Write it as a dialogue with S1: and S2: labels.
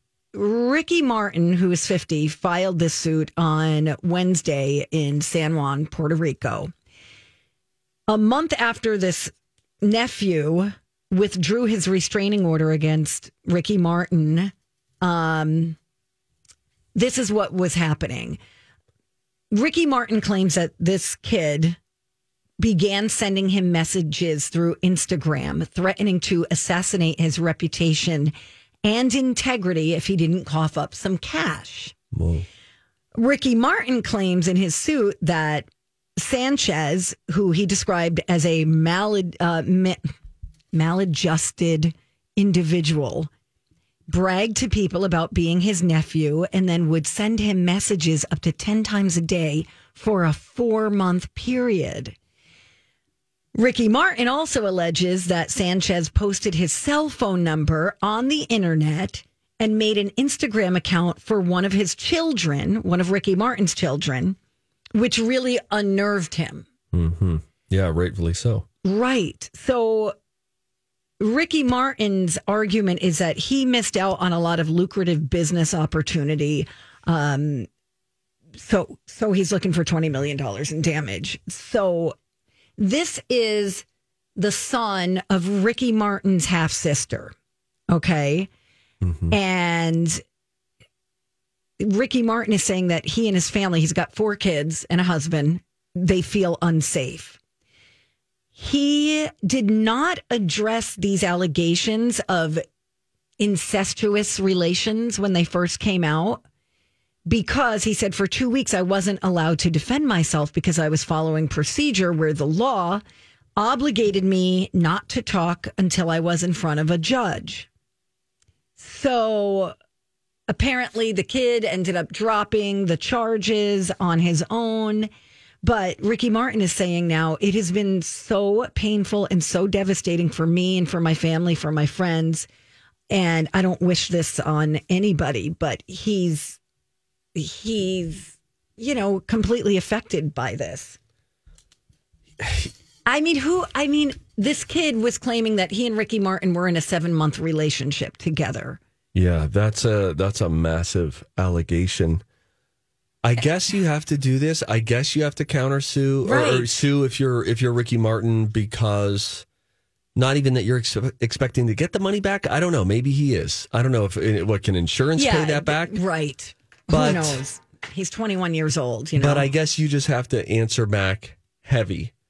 S1: Ricky Martin, who is 50, filed this suit on Wednesday in San Juan, Puerto Rico. A month after this nephew withdrew his restraining order against Ricky Martin, um, this is what was happening. Ricky Martin claims that this kid began sending him messages through Instagram, threatening to assassinate his reputation and integrity if he didn't cough up some cash.
S2: Whoa.
S1: Ricky Martin claims in his suit that Sanchez, who he described as a malad, uh, ma- maladjusted individual, bragged to people about being his nephew and then would send him messages up to 10 times a day for a four month period. Ricky Martin also alleges that Sanchez posted his cell phone number on the internet and made an Instagram account for one of his children, one of Ricky Martin's children, which really unnerved him.
S2: Mm-hmm. Yeah, rightfully so.
S1: Right. So Ricky Martin's argument is that he missed out on a lot of lucrative business opportunity. Um, so so he's looking for twenty million dollars in damage. So this is the son of Ricky Martin's half sister. Okay. And Ricky Martin is saying that he and his family, he's got four kids and a husband, they feel unsafe. He did not address these allegations of incestuous relations when they first came out because he said for two weeks I wasn't allowed to defend myself because I was following procedure where the law obligated me not to talk until I was in front of a judge. So apparently the kid ended up dropping the charges on his own. But Ricky Martin is saying now it has been so painful and so devastating for me and for my family, for my friends. And I don't wish this on anybody, but he's he's you know completely affected by this i mean who i mean this kid was claiming that he and ricky martin were in a seven month relationship together
S2: Yeah, that's a that's a massive allegation. I guess you have to do this. I guess you have to countersue or, or
S1: Right.
S2: sue if you're if you're Ricky Martin because not even that you're ex- expecting to get the money back. I don't know. Maybe he is. I don't know if eh, what can insurance pay that back.
S1: right
S2: But-
S1: who knows he's 21 years old you know
S2: But I guess you just have to answer back heavy